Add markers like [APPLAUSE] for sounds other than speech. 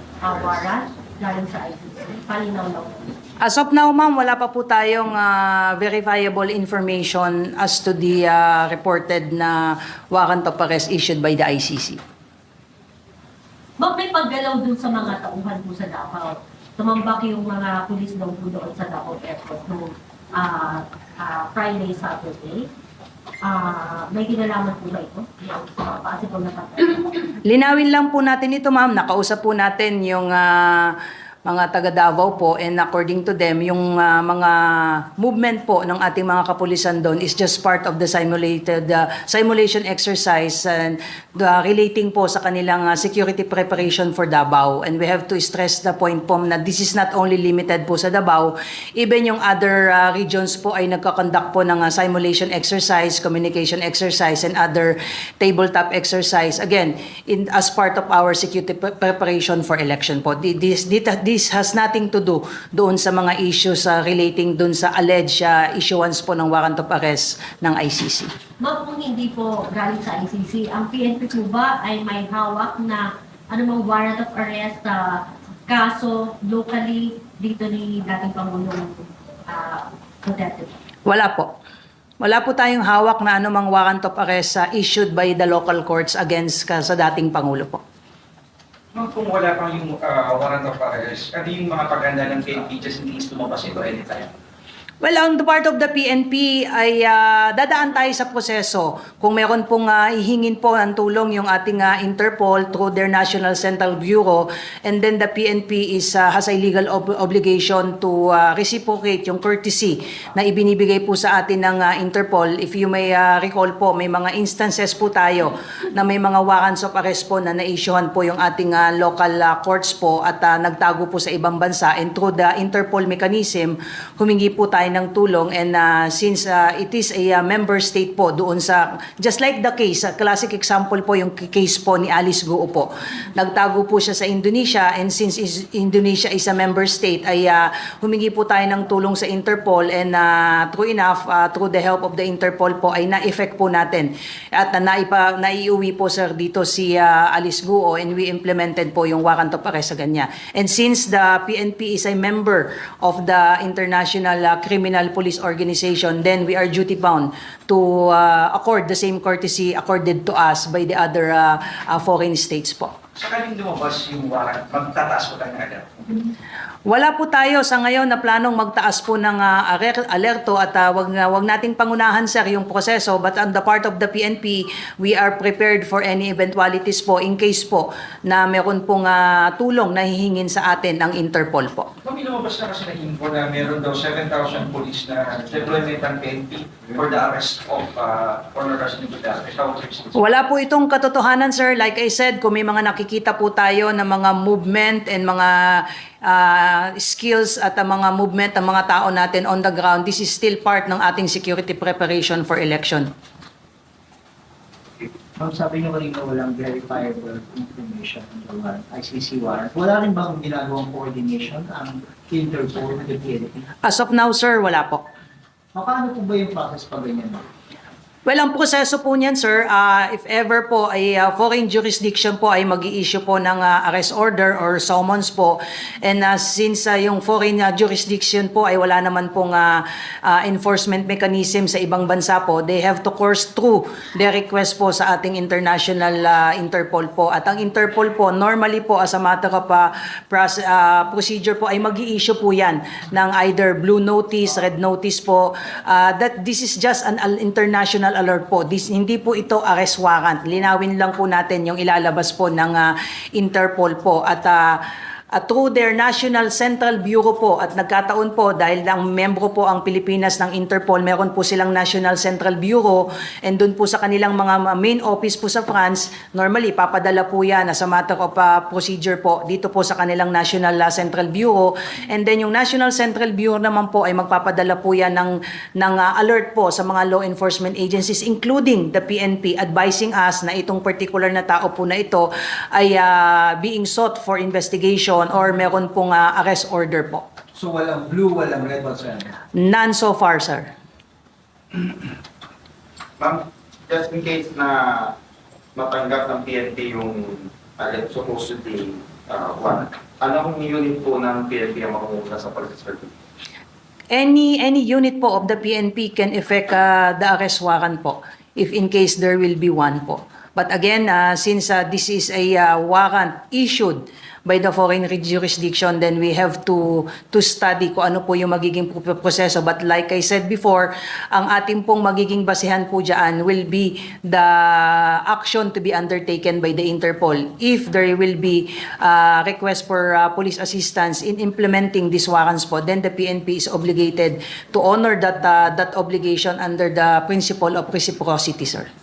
uh, warrant galing sa ICC? Palinaw lang. As of now, ma'am, wala pa po tayong ah, verifiable information as to the ah, reported na warrant of arrest issued by the ICC. Ma'am, may paggalaw dun sa mga tauhan po sa Davao. Tumambak yung mga pulis daw po doon sa Davao Airport noong ah, ah, Friday, Saturday. Ah, may kinalaman po ba ito? Na pattern? Linawin lang po natin ito, ma'am. Nakausap po natin yung ah, mga taga Davao po and according to them, yung ah, mga movement po ng ating mga kapulisan doon is just part of the simulated ah, simulation exercise and ah, relating po sa kanilang ah, security preparation for Davao. And we have to stress the point po na this is not only limited po sa Davao, even yung other ah, regions po ay nagkakonduct po ng ah, simulation exercise, communication exercise, and other tabletop exercise. Again, in, as part of our security pre- preparation for election po. Thi- This, this, this has nothing to do doon sa mga issues ah, relating doon sa alleged ah, issuance po ng warrant of arrest ng ICC. Ma'am, kung hindi po galing sa ICC, ang PNP po ba ay may hawak na anumang warrant of arrest sa kaso locally dito ni dating Pangulong ah, Duterte? Wala po. Wala po tayong hawak na anumang warrant of arrest ah, issued by the local courts against ka sa dating Pangulo po. Ma'am, kung wala pang yung uh, warrant of arrest, ano yung mga paganda ng PNP just in case lumabas ito anytime? Well, on the part of the PNP ay ah, dadaan tayo sa proseso. Kung meron pong ah, ihingin po ng tulong yung ating ah, Interpol through their National Central Bureau and then the PNP is ah, has a legal ob- obligation to ah, reciprocate yung courtesy na ibinibigay po sa atin ng ah, Interpol. If you may ah, recall po, may mga instances po tayo na may mga warrants of arrest po na na-issuehan po yung ating ah, local ah, courts po at ah, nagtago po sa ibang bansa and through the Interpol mechanism, humingi po tayo ng tulong and uh, since uh, it is a uh, member state po doon sa just like the case, a classic example po yung case po ni Alice Guo po. Nagtago po siya sa Indonesia and since is, Indonesia is a member state ay uh, humingi po tayo ng tulong sa Interpol and uh, true enough uh, through the help of the Interpol po ay na-effect po natin at na naipa, naiuwi po sir dito si uh, Alice Guo and we implemented po yung warrant of arrest sa kanya. And since the PNP is a member of the International uh, Criminal Police Organization, then we are duty bound to uh, accord the same courtesy accorded to us by the other uh, uh, foreign states po. Sakaling lumabas yung warrant, magtataas ko tayo agad. Wala po tayo sa ngayon na planong magtaas po ng uh, aler- alerto at uh, wag, wag nating pangunahan sir yung proseso but on the part of the PNP, we are prepared for any eventualities po in case po na meron pong uh, tulong na hihingin sa atin ng Interpol po. Ma'am, lumabas na kasi na info na meron daw 7,000 police na deployment ng PNP for the arrest of uh, you see this? Wala po itong katotohanan, sir. Like I said, kung may mga nakikita po tayo ng mga movement and mga ah, skills at ang mga movement ng mga tao natin on the ground, this is still part ng ating security preparation for election. Ma'am, sabi niyo kanina walang verifiable information on the ICC warrant. Wala rin bang ginagawang coordination ang Interpol with the PNP? As of now, sir, wala po. Paano po ba yung process pag ganyan? Well, ang proseso po niyan, sir, ah, if ever po ay ah, foreign jurisdiction po ay mag issue po ng ah, arrest order or summons po. And ah, since ah, yung foreign ah, jurisdiction po ay wala naman pong ah, ah, enforcement mechanism sa ibang bansa po, they have to course through their request po sa ating international ah, Interpol po. At ang Interpol po, normally po as a matter of ah, pros- ah, procedure po ay mag issue po yan ng either blue notice, red notice po. Ah, that this is just an al- international alert po. This, hindi po ito arrest warrant. Linawin lang po natin yung ilalabas po ng ah, Interpol po. At ah, at through their National Central Bureau po at nagkataon po dahil ang membro po ang Pilipinas ng Interpol, meron po silang National Central Bureau. And doon po sa kanilang mga main office po sa France, normally papadala po yan as a matter of uh, procedure po dito po sa kanilang National uh, Central Bureau. And then yung National Central Bureau naman po ay magpapadala po yan ng, ng uh, alert po sa mga law enforcement agencies including the PNP advising us na itong particular na tao po na ito ay uh, being sought for investigation or meron pong uh, arrest order po. So walang blue, walang red whatsoever? None so far, sir. [CLEARS THROAT] Ma'am, just in case na matanggap ng PNP yung uh, supposedly uh, warrant, Anong unit po ng PNP ang makukuha sa police? Any any unit po of the PNP can effect uh, the arrest warrant po if in case there will be one po. But again, uh, since uh, this is a uh, warrant issued by the foreign jurisdiction, then we have to to study kung ano po yung magiging pro- proseso. But like I said before, ang ating pong magiging basehan po dyan will be the action to be undertaken by the Interpol if there will be uh, request for uh, police assistance in implementing these warrants po, then the PNP is obligated to honor that uh, that obligation under the principle of reciprocity, sir.